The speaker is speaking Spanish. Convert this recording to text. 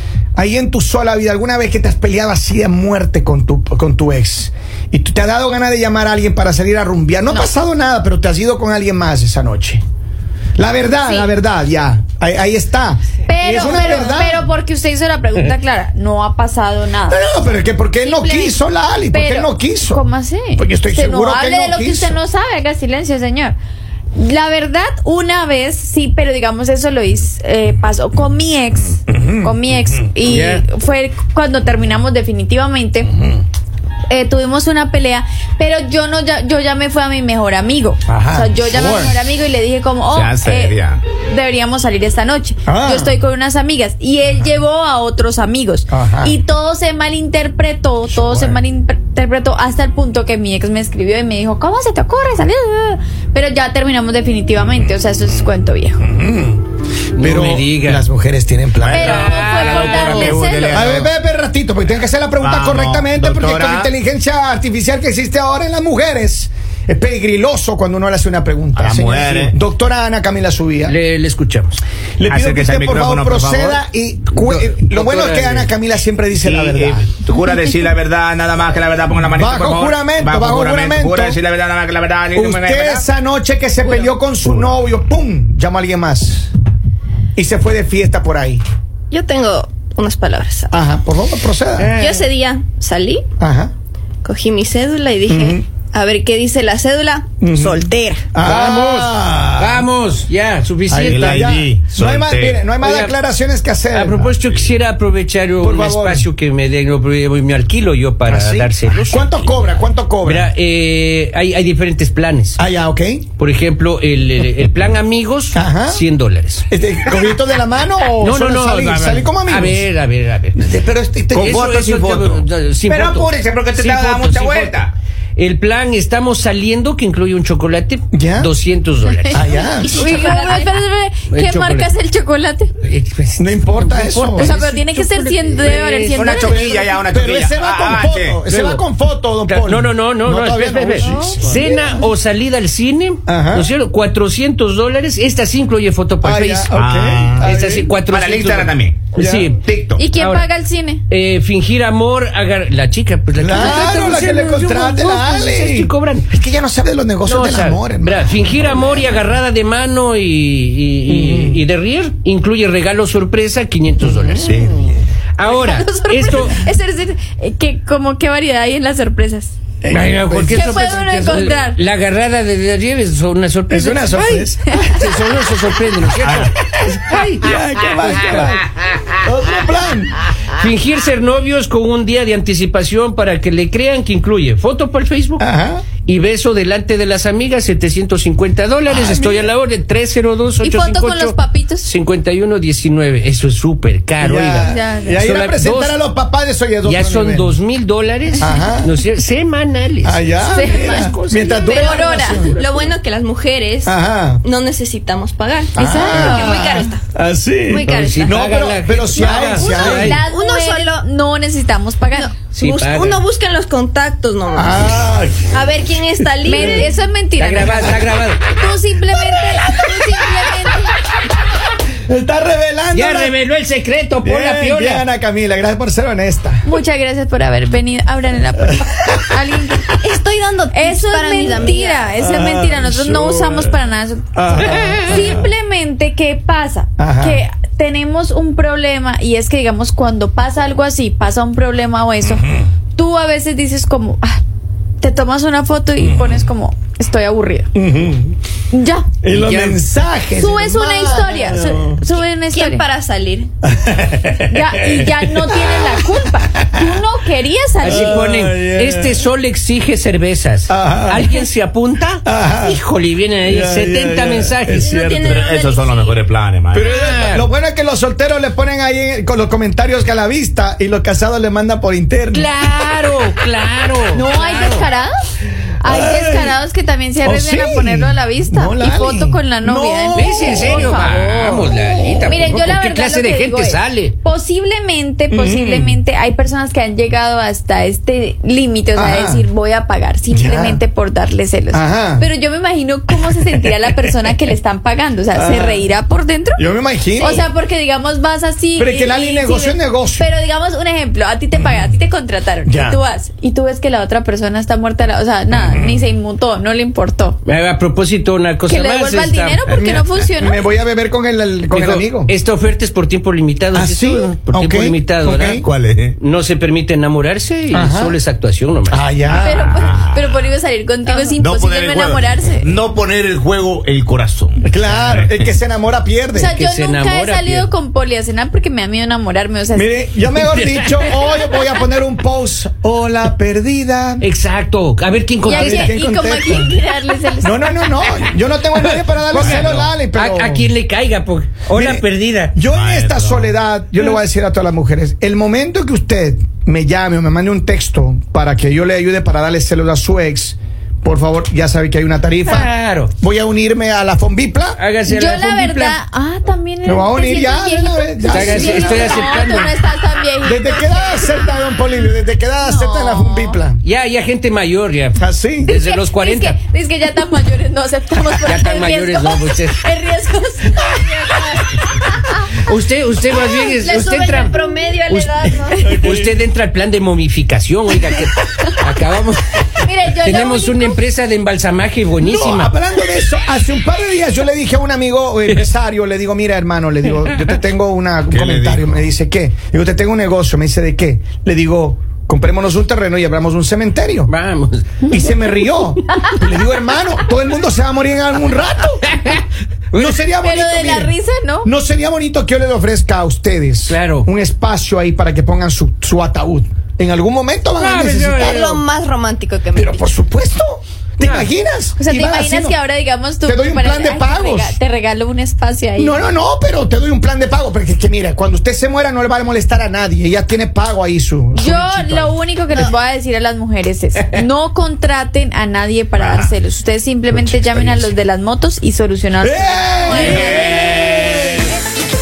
ahí en tu sola vida, alguna vez que te has peleado así de muerte con tu, con tu ex? Y tú te has dado ganas de llamar a alguien para salir a rumbear. No, ha pasado nada, pero te has ido con alguien más esa noche. La verdad, Sí. la verdad, ya. Ahí, ahí está. Pero, es una pero, verdad. pero porque usted hizo la pregunta clara, no ha pasado nada. No, no, pero es que porque él no Simple- quiso, Lali, porque Pero, él no quiso. ¿Cómo así? Porque estoy Usted seguro no que él hable no de lo que quiso. usted no sabe, haga silencio, señor. La verdad, una vez sí, pero digamos eso lo hice, eh, pasó con mi ex, con mi ex y Yeah. fue cuando terminamos definitivamente. Eh, tuvimos una pelea, pero yo no ya, yo ya me fui a mi mejor amigo. Ajá, o sea, yo llamé a mi sure. mejor amigo y le dije como, oh, Sea eh, seria. deberíamos salir esta noche. Ah. Yo estoy con unas amigas y él llevó a otros amigos Ajá. y todo se malinterpretó, todo se Sure. malinterpretó hasta el punto que mi ex me escribió y me dijo, ¿cómo se te ocurre salir? Pero ya terminamos definitivamente, o sea, eso es cuento viejo. Pero me diga. las mujeres tienen plan. Pero no Ah, la fue por doctora darle Lebu de celos. León. A ver, ve, ve, ratito, porque tengo que hacer la pregunta Vamos, correctamente, porque con doctora. la inteligencia artificial que existe ahora en las mujeres, es pegriloso cuando uno le hace una pregunta. A las señor. mujeres. Doctora Ana Camila Subía. Le, Le, le escuchamos. pido que acérquese al usted, por favor, micrófono, por favor. proceda y cu- Do- eh, lo bueno es que doctora, Ana Camila siempre dice Sí, la verdad. eh, tú jura decir la verdad, nada más que la verdad, ponga la manita, Bajo por favor. juramento, bajo juramento. Jura decir la verdad, nada más que la verdad. ninguna Usted verdad. esa noche que se peleó con su novio, ¡pum! Llamó a alguien más. Y se fue de fiesta por ahí. Yo tengo unas palabras. Ajá, por favor, proceda. Eh, Yo ese día salí, Ajá. cogí mi cédula y dije, a ver qué dice la cédula. Ujú. Soltera. Vamos, Ah. vamos, ya, Ahí suficiente. está, El ya. ID, No hay más, soltero. mire, no hay más Oiga, declaraciones que hacer. A propósito, quisiera aprovechar Por un favor. espacio que me den, lo- me alquilo yo para ¿Ah, sí? dárselos. ¿Cuánto cobra? ¿Cuánto Mira, cobra? eh, hay, hay diferentes planes. Ah, ya, ok. Por ejemplo, el, el- el plan amigos, Ajá. 100 dólares. Este, ¿Cogito de la mano o No, no, solo no. salir? a ver, ¿Salir como amigos? A ver, a ver, a ver. Este, Pero este, este- Con eso- foto, sin te- foto. sin Pero foto. apúrese, porque te Sin está dando foto, mucha sin vuelta. foto. El plan estamos saliendo que incluye un chocolate, ¿Ya? 200 dólares. Ah, ya. Uy, espera, espera, espera, El ¿Qué chocolate. marca es el chocolate? Eh, pues, No importa eso. O sea, pero tiene que ser 100 dólares, 100 Una dólares. choquilla ya, una Pero choquilla. ese va Ah, con che. foto. Ese Luego. va con foto, don Claro, Paul. No, no, no, no, no, todavía espera, espera, no. Ah, espera. Cena o salida al cine, Ajá. ¿no es cierto? 400 dólares. Esta sí incluye foto para Ah, ya, Facebook. ok. Ah. Ah, Esta bien. sí, 400. Para el Instagram también. Ya. Sí. TikTok. ¿Y quién Ahora. paga el cine? Eh, fingir amor, agar- la chica, pues la Claro, la que le contrate, la Ale. Estoy cobrando. Es que ya no sabe de los negocios No, del o sea, amor, hermano. verá, fingir amor y agarrada de mano y, y- y- y de rier incluye regalo sorpresa 500 dólares. Sí. Ahora, Las sorpresas. esto. Es decir, eh, que como qué variedad hay en las sorpresas. Eh, Ay, no, pues, ¿por ¿Qué sorpresa? puede uno encontrar? La agarrada de, de rier es una Es sorpresa. una sorpresa. Ah. Ay, se- se- uno se sorprende, ¿no es cierto? Ay, Ah, pues, Ya, ¿qué más, qué más? Otro plan. Fingir ser novios con un día de anticipación para que le crean que incluye foto para el Facebook Ajá. y beso delante de las amigas, 750 dólares. Estoy a la orden, 302 ¿Y foto con los papitos? 5119. Eso es súper caro, Ya, oiga. Ya, ya. Y ahí va a Sola- presentar dos- a los papás de Soy Ya son dos mil dólares Ajá. eh, ¿no es cierto? semanales. Allá. Sí, más cosas. Ah, Mientras dure Pero la ahora, relación. lo bueno que las mujeres Ajá. no necesitamos pagar. Ah. Porque muy caro está. Así. Muy caro Pobrecita. está. No, pero, Págala, pero si págala. hay, si hay. Las Uno mujeres solo- no necesitamos pagar. Sí, Bus- pagan. uno busca en los contactos nomás. Ah, A ver quién está Me- libre. eso es mentira. Está grabado, está grabado. Tú simplemente, tú simplemente. está revelando. Ya la- reveló el secreto, por Bien, la bien, piola. Ana Camila, gracias por ser honesta. Muchas gracias por haber venido. Ábranle la puerta. Alguien. Estoy dando tips Eso para es mis mentira, eso es Ah, mentira. Nosotros no sure. usamos para nada. eso. Ah. Simplemente, ¿qué pasa? Ajá. Que tenemos un problema y es que, digamos, cuando pasa algo así, pasa un problema o eso, tú a veces dices como, "Ah", te tomas una foto y pones como, estoy aburrida. Ya. Y los Ya. mensajes. Subes una historia, hermano. su- subes una ¿Quién historia para salir? ya, y ya no tienes la culpa. Tú no querías Así salir. ponen, Ah, yeah. este sol exige cervezas. Ajá. ¿Alguien se apunta? Ajá. Híjole, vienen ahí Yeah, 70 yeah, yeah. Es mensajes. Ah. cierto. tiene Pero dónde esos son los mejores planes, man. Pero es- lo bueno es que los solteros le ponen ahí en- con los comentarios que a la vista y los casados le mandan por interno. Claro, claro. No hay claro. descarados. Hay Ay. descarados que también se arriesgan Oh, sí. a ponerlo a la vista. No, y Lali. foto con la novia. No. Entonces, ¿Es en serio? por favor. Vamos, Lalita. por Miren, favor, yo la ¿con verdad ¿Qué clase lo de que gente digo es, sale? Mm. Posiblemente, posiblemente hay personas que han llegado hasta este límite, o sea, Ajá. decir voy a pagar simplemente por darle celos. Ajá. Pero yo me imagino cómo se sentirá la persona que le están pagando, o sea, se Ah. Ajá. reirá por dentro. Yo me imagino. O sea, porque digamos vas así. Pero es que Lali, negocio sí, es negocio. Pero digamos un ejemplo, a ti te pagan, a ti te contrataron. Ya. Y tú vas y tú ves que la otra persona está muerta, la- o sea, nada, nada, ni se inmutó, no le importó. Eh, A propósito, una cosa Que le más. devuelva el esta- dinero porque no funcionó. Me voy a beber con el, el- con el Dijo, amigo. Esta oferta es por tiempo limitado. ¿Ah, ¿sí? sí? Por Ok, tiempo limitado, ok. ¿verdad? ¿Cuál es? No se permite enamorarse y Ajá. solo es actuación nomás. Ah, ya. Pero, pues, pero por iba a salir contigo es imposible no juego- enamorarse. No poner en juego el corazón. Claro, el que se enamora pierde. O sea, que yo se nunca enamora, he salido Pierre. con Poli a cenar porque me da miedo enamorarme. O sea, Mire, yo mejor dicho, hoy voy a poner un post. Hola, perdida. Exacto. A ver quién y, a ver, contesta. ¿quién quién- y como a contesta? quién tirarle celos. No, no, no, no. Yo no tengo a nadie para darle celo a Ale, pero. A, a quien le caiga, por Hola, Mire, perdida. Yo en Maestro. esta soledad, yo le voy a decir a todas las mujeres, el momento que usted me llame o me mande un texto para que yo le ayude para darle celular a su ex, por favor, ya sabe que hay una tarifa. Claro. Voy a unirme a la Fombipla. Hágase Yo la la Fombiplan. verdad, ah, también Me voy a unir ya, te sientes de una viejito. vez, ya. Estás Hágase, estoy viejito. aceptando. No, tú no estás tan viejito. ¿Desde qué edad acepta, don Polibio? ¿Desde qué edad acepta la No. Fombipla? Ya, ya gente mayor, ya. Así. Es Desde que- los 40. Es que, es que ya tan mayores no aceptamos porque tan hay mayores riesgos. no, pues, es- Hay riesgos. Usted, usted Ah, más bien es, Le usted suben entra. el promedio a la edad, ¿no? Usted entra al plan de momificación, oiga, que acabamos. Mire, yo lo Tenemos una único- empresa de embalsamaje No, buenísima. hablando de eso, hace un par de días yo le dije a un amigo eh, empresario, le digo, mira hermano, le digo, yo te tengo una- un ¿Qué le comentario, dijo? me dice, ¿qué? Digo, te tengo un negocio, me dice, ¿de qué? Le digo, comprémonos un terreno y abramos un cementerio. Vamos. Y se me rió. Y le digo, hermano, todo el mundo se va a morir en algún rato. No sería bonito. Pero de la mire, risa, ¿no? No sería bonito que yo le ofrezca a ustedes Claro. un espacio ahí para que pongan su, su ataúd. En algún momento van No, a pues, yo- necesitar. Es lo más romántico que me Pero han por supuesto. ¿Te No. imaginas? O sea, ¿te Y van imaginas haciendo- que ahora, digamos, tú... Te doy un para- plan de ay, te pagos. rega- Te regalo un espacio ahí. No, no, no, pero te doy un plan de pago. Porque es que, mira, cuando usted se muera no le va a molestar a nadie. Ella tiene pago ahí su. su Yo nichito lo ahí. ¡Eh! único que les voy a decir a las mujeres es no contraten a Ah, nadie para dar celos. Ustedes simplemente llamen a los de las motos y solucionan. ¡Eh!